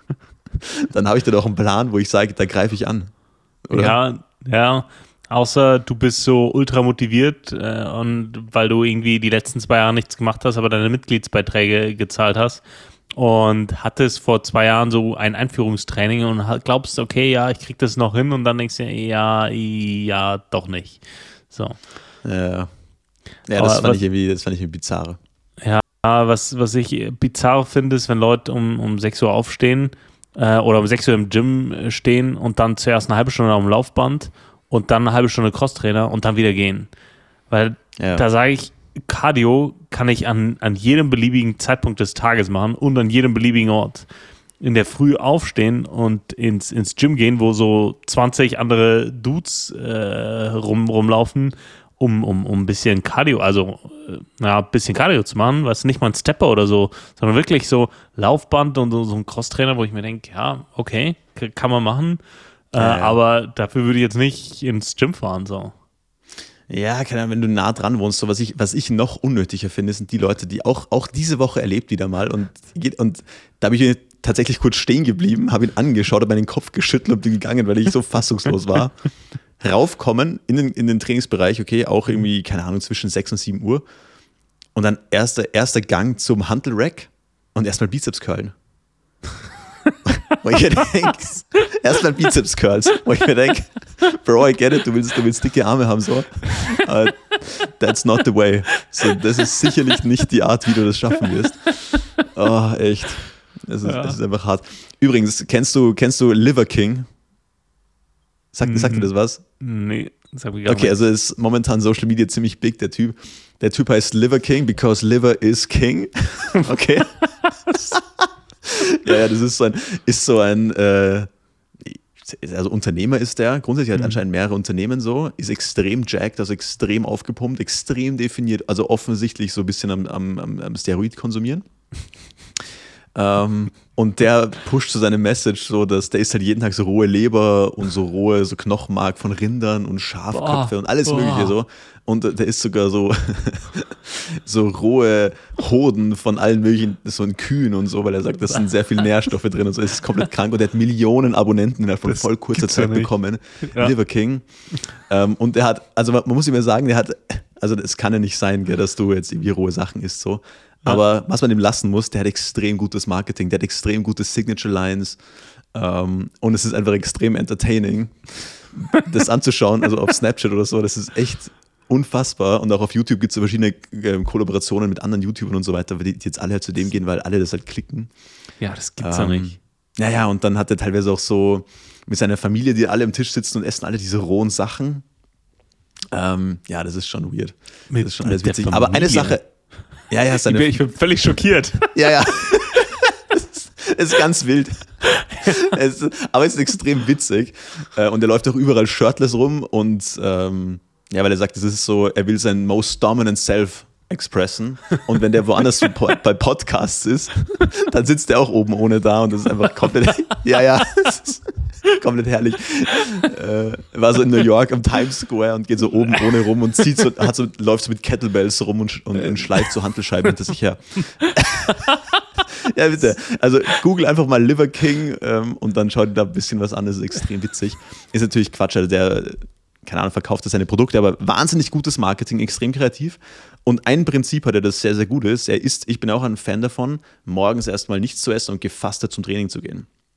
dann habe ich da doch einen Plan, wo ich sage, da greife ich an. Oder? Ja, ja, außer du bist so ultra motiviert äh, und weil du irgendwie die letzten zwei Jahre nichts gemacht hast, aber deine Mitgliedsbeiträge gezahlt hast und hattest vor zwei Jahren so ein Einführungstraining und glaubst, okay, ja, ich krieg das noch hin und dann denkst du, ja, ja, doch nicht. So. Ja. Ja, das, fand, was, ich irgendwie, das fand ich irgendwie bizarr. Ja, was, was ich bizarr finde, ist, wenn Leute um, um 6 Uhr aufstehen äh, oder um 6 Uhr im Gym äh, stehen und dann zuerst eine halbe Stunde am Laufband und dann eine halbe Stunde Crosstrainer und dann wieder gehen. Weil ja. da sage ich, Cardio kann ich an, an jedem beliebigen Zeitpunkt des Tages machen und an jedem beliebigen Ort. In der Früh aufstehen und ins, ins Gym gehen, wo so 20 andere Dudes äh, rum, rumlaufen um, um, um ein bisschen Cardio, also äh, ja, ein bisschen Cardio zu machen, was nicht mal ein Stepper oder so, sondern wirklich so Laufband und so, so ein Crosstrainer, wo ich mir denke, ja, okay, kann man machen, äh, ja, ja. aber dafür würde ich jetzt nicht ins Gym fahren, so. Ja, keine Ahnung, wenn du nah dran wohnst, so was ich, was ich noch unnötiger finde, sind die Leute, die auch, auch diese Woche erlebt wieder mal und, und da habe ich tatsächlich kurz stehen geblieben, habe ihn angeschaut, habe meinen Kopf geschüttelt und bin gegangen, weil ich so fassungslos war. Raufkommen in den, in den Trainingsbereich, okay, auch irgendwie, keine Ahnung, zwischen 6 und 7 Uhr. Und dann erster, erster Gang zum Hantel-Rack und erstmal Bizeps-Curlen. wo ich mir denke, erstmal Bizeps-Curls. Wo ich mir denke, Bro, I get it, du willst, du willst dicke Arme haben, so. Uh, that's not the way. So, das ist sicherlich nicht die Art, wie du das schaffen wirst. Oh, echt. Es ist, ja. ist einfach hart. Übrigens, kennst du, kennst du Liver King? Sagt, sagt dir das was? Nee, das habe ich gar Okay, nicht. also ist momentan Social Media ziemlich big, der Typ. Der Typ heißt Liver King, because Liver is King. Okay. ja, ja, das ist so ein, ist so ein äh, also Unternehmer ist der, grundsätzlich hat mhm. anscheinend mehrere Unternehmen so, ist extrem jacked, also extrem aufgepumpt, extrem definiert, also offensichtlich so ein bisschen am, am, am Steroid konsumieren. Ähm, und der pusht so seine Message so, dass der isst halt jeden Tag so rohe Leber und so rohe so Knochenmark von Rindern und Schafköpfe boah, und alles boah. mögliche so. Und der isst sogar so, so rohe Hoden von allen möglichen, so ein Kühen und so, weil er sagt, da sind sehr viele Nährstoffe drin und so. Es ist komplett krank und er hat Millionen Abonnenten innerhalb von voll kurzer Zeit bekommen. Ja. Liver King. Ähm, und er hat, also man muss ihm ja sagen, der hat, also es kann ja nicht sein, gell, dass du jetzt irgendwie rohe Sachen isst so. Aber was man ihm lassen muss, der hat extrem gutes Marketing, der hat extrem gute Signature Lines ähm, und es ist einfach extrem entertaining, das anzuschauen, also auf Snapchat oder so, das ist echt unfassbar und auch auf YouTube gibt es verschiedene äh, Kollaborationen mit anderen YouTubern und so weiter, die, die jetzt alle halt zu dem gehen, weil alle das halt klicken. Ja, das gibt's ähm, ja nicht. Ja, ja, und dann hat er teilweise auch so mit seiner Familie, die alle am Tisch sitzen und essen alle diese rohen Sachen. Ähm, ja, das ist schon weird. Mit, das ist schon alles witzig. Aber eine Sache, ja, ja, ich, bin, ich bin völlig schockiert. ja, ja. Es ist ganz wild. Es ist, aber es ist extrem witzig. Äh, und er läuft auch überall shirtless rum und ähm, ja, weil er sagt, das ist so, er will sein most dominant self expressen. Und wenn der woanders bei Podcasts ist, dann sitzt er auch oben ohne da und das ist einfach komplett, ja, ja, komplett herrlich. Äh, war so in New York am Times Square und geht so oben ohne rum und zieht so, hat so, läuft so mit Kettlebells rum und, und, und schleift so Handelscheiben hinter sich her. ja, bitte. Also google einfach mal Liver King ähm, und dann schaut da ein bisschen was an, das ist extrem witzig. Ist natürlich Quatsch, also der keine Ahnung, verkauft er seine Produkte, aber wahnsinnig gutes Marketing, extrem kreativ. Und ein Prinzip hat er, das sehr, sehr gut ist. Er ist, ich bin auch ein Fan davon, morgens erstmal nichts zu essen und gefastet zum Training zu gehen.